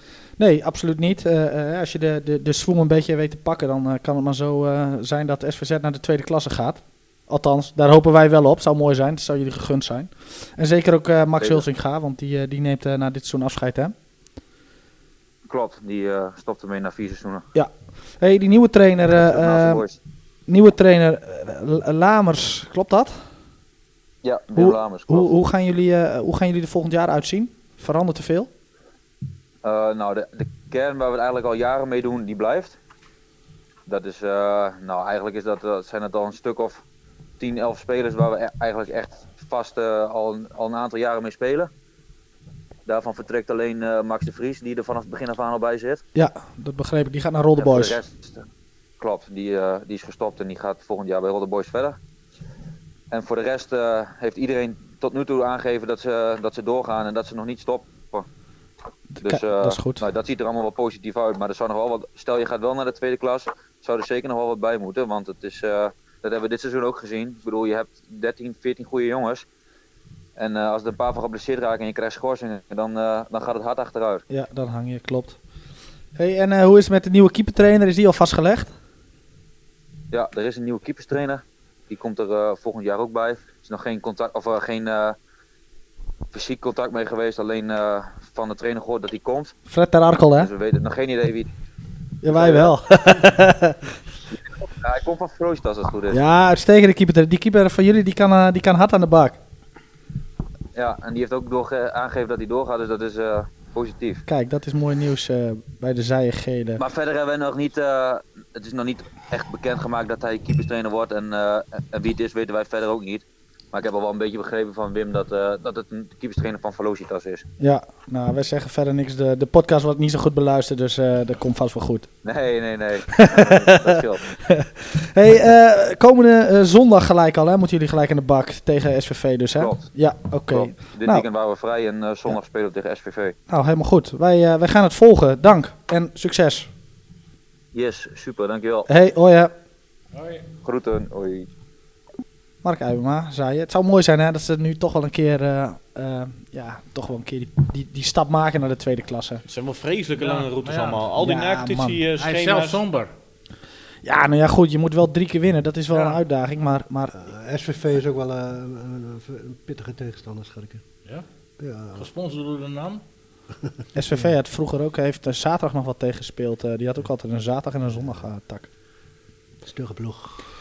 Nee, absoluut niet. Eh, eh, als je de, de, de swing een beetje weet te pakken, dan eh, kan het maar zo zijn dat SVZ naar de tweede klasse gaat. Althans, daar hopen wij wel op. Zou mooi zijn, dat zou jullie gegund zijn. En zeker ook Max. Hulsinga, want die, die neemt na dit seizoen afscheid, hè? Klopt, die stopt ermee na vier seizoenen. hey, die nieuwe trainer, eh, eh, boys. nieuwe trainer Lamers, klopt dat? Ja, hoe- Lamers, klopt. Hoe, hoe, gaan jullie, hoe gaan jullie er volgend jaar uitzien? Verandert er veel? Eh, nou, de, de kern waar we het eigenlijk al jaren mee doen, die blijft. Dat is, eh, nou eigenlijk is dat, eh, zijn het al een stuk of 10, 11 spelers waar we e- eigenlijk echt vast al, een, al een aantal jaren mee spelen. Daarvan vertrekt alleen Max de Vries, die er vanaf het begin af aan al bij zit. Ja, dat begreep ik. Die gaat naar Rolde Boys. de rest, klopt, die, die is gestopt en die gaat volgend jaar bij Roller Boys verder. En voor de rest heeft iedereen tot nu toe aangegeven dat ze, dat ze doorgaan en dat ze nog niet stoppen. Dus eh, dat is goed. Nou, dat ziet er allemaal wel positief uit. Maar er zou nog wel wat. Stel je gaat wel naar de tweede klas, zou er zeker nog wel wat bij moeten. Want het is, eh, dat hebben we dit seizoen ook gezien. Ik bedoel, je hebt 13, 14 goede jongens. En eh, als er een paar van geblesseerd raken en je krijgt schorsingen, dan, dan gaat het hard achteruit. Ja, dan hang je, klopt. Hey, en hoe is het met de nieuwe keepertrainer? Is die al vastgelegd? Ja, er is een nieuwe keeperstrainer. Die komt er volgend jaar ook bij. Er is nog geen contact, of geen fysiek contact mee geweest. Alleen eh, van de trainer gehoord dat hij komt. Fred ter Arkel, hè? Dus we weten nog geen idee wie. Ja, wij wel. Ja, hij komt van Froosje als het goed is. Ja, uitstekende keeper. Die keeper van jullie die kan, eh, die kan hard aan de bak. Ja, en die heeft ook doorge- aangegeven dat hij doorgaat, dus dat is eh, positief. Kijk, dat is mooi nieuws bij de zijen gele. Maar verder hebben we nog niet, het is nog niet echt bekendgemaakt dat hij keeperstrainer wordt en, en wie het is weten wij verder ook niet. Maar ik heb al wel een beetje begrepen van Wim dat, eh, dat het een keeperstrainer van Velocitas is. Ja, nou, wij zeggen verder niks. De, de podcast wordt niet zo goed beluisterd, dus eh, dat komt vast wel goed. Nee, nee, nee. dat scheelt. Hey, eh, komende eh, zondag gelijk al, hè? Moeten jullie gelijk aan de bak tegen SVV dus, hè? Klopt. Ja, oké. Dit Nou. weekend waren we vrij en eh, zondag spelen we tegen SVV. Nou, helemaal goed. Wij, eh, wij gaan het volgen. Dank en succes. Yes, super, dankjewel. Hey, hoi hè. Hoi. Groeten, hoi. Mark Uibema zei je. Het zou mooi zijn hè, dat ze nu toch wel een keer, eh, eh, ja, toch wel een keer die, die, die stap maken naar de tweede klasse. Het zijn wel vreselijke Ja, lange routes ja. allemaal. Al die Ja, eh, Hij is zelf somber. Ja, nou ja, goed. Je moet wel drie keer winnen. Dat is wel Ja. een uitdaging. Maar, maar SVV is ook wel een, pittige tegenstander, schat ik. Ja? Ja, Gesponsord door de NAM. SVV had vroeger ook, heeft er zaterdag nog wat tegen gespeeld. Eh, die had ook altijd een zaterdag en een zondag tak. stugge ploeg.